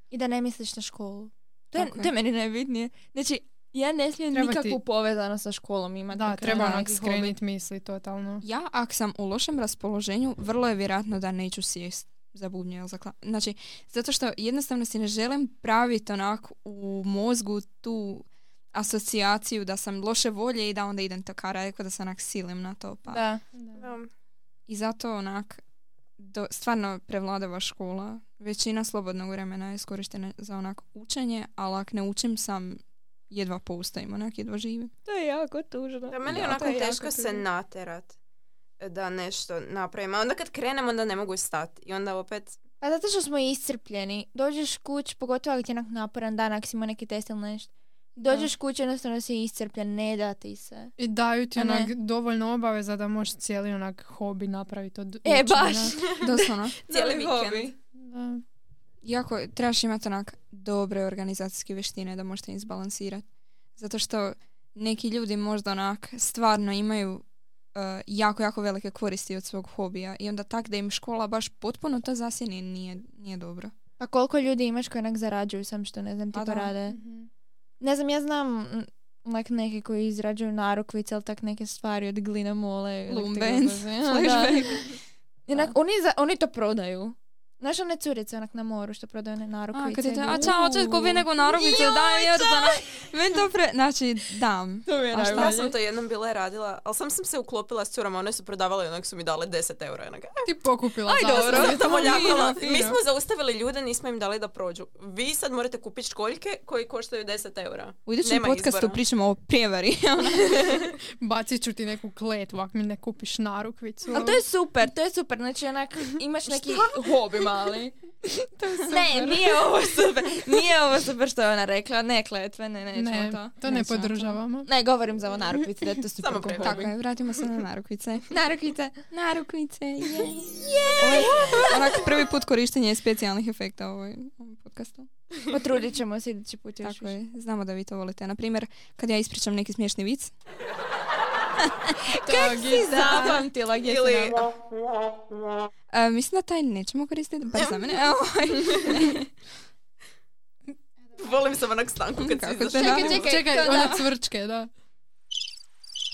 I da ne misliš na školu. To je, Tako je. to je meni najbitnije. Znači, ja ne smijem Treba ti- nikakvu povezanost sa školom imati. Da, na kraju treba neki onak hobi. skrenuti misli totalno. Ja, ako sam u lošem raspoloženju, vrlo je vjerojatno da neću sjest za bubnje ili za kla- Znači, zato što jednostavno si ne želim praviti onak u mozgu tu asocijaciju da sam loše volje i da onda idem to kara, rekao da se onak silim na to. Pa. Da. Da. I zato onak do, stvarno prevladava škola. Većina slobodnog vremena je iskorištena za onak učenje, ali ako ne učim sam jedva postojim, onak jedva živim. To je jako tužno. Da, meni je Da, onako to je jako teško se tužno. naterat da nešto napravim. A onda kad krenem, onda ne mogu stati. I onda opet, Pa zato što smo iscrpljeni. Dođeš kuć, pogotovo ako ti je onak naporan dan, ako si imao neki test ili nešto. Dođeš kuć, jednostavno si iscrpljen, ne da ti se. I daju ti A ne. onak dovoljno obaveza da možeš cijeli onak hobi napraviti od E, učenja. baš. Doslovno. cijeli Novi hobi. vikend. Da. jako trebaš imati onak dobre organizacijske vještine da možete izbalansirati. Zato što neki ljudi možda onak stvarno imaju eh, jako, jako velike koristi od svog hobija i onda tak da im škola baš potpuno to zasjeni nije, nije dobro. Pa koliko ljudi imaš koji onak zarađuju sam što ne znam ti Pa to da. rade. Mhm. Ne znam, ja znam m, onak neke koji izrađuju narukvice ili tak neke stvari od glina mole. ili tak Lumbens, neke gluposti. Da. I onak, oni, za, oni to prodaju. Znaš one curice onak na moru što prodaju one narukvice? A, kad je to, i a glinu? ča, hoćeš kupi nego narobnicu, daj jer za na... Meni to pre... Znači, dam. To mi je A šta? Ja najbolje. sam to jednom bila radila, ali sam sam se uklopila s curama, one su prodavale i onak su mi dale 10 eura. i Onak, e, Ti pokupila Aj, zapravo. dobro, to moljakala. Fino, fino. Mi smo zaustavili ljude, nismo im dali da prođu. Vi sad morate kupiti školjke koji koštaju 10 eura. U idućem Nema podcastu izbora. pričamo o prijevari. Bacit ću ti neku kletvu ako mi ne kupiš narukvicu. ono. Ali to je super, to je super. Znači, onak, imaš neki hobi mali. To je Ne, nije ovo super. Nije ovo super što je ona rekla. Ne kletve, ne, nećemo Ne, to. to ne Nećemo to. podržavamo. Ne, govorim za ovo narukvice, da je to super. Samo ko hobi. prevari. Tako je, vratimo se na narukvice. Narukvice. Narukvice, jej. Ovaj, Onak prvi put korištenje specijalnih efekta u ovoj- ovom podcastu. Potrudit ćemo se idući put još. Tako je, znamo da vi to volite. Naprimjer, kad ja ispričam neki smiješni vic, Kak si Zapamtila gdje Ili- se nama- a, mislim da taj nećemo koristiti, bar za mene. Ovaj, Volim sam onak stanku kad Kako se te Čekaj, Da. čekaj, Čekaj, E, to ona da. cvrčke, da.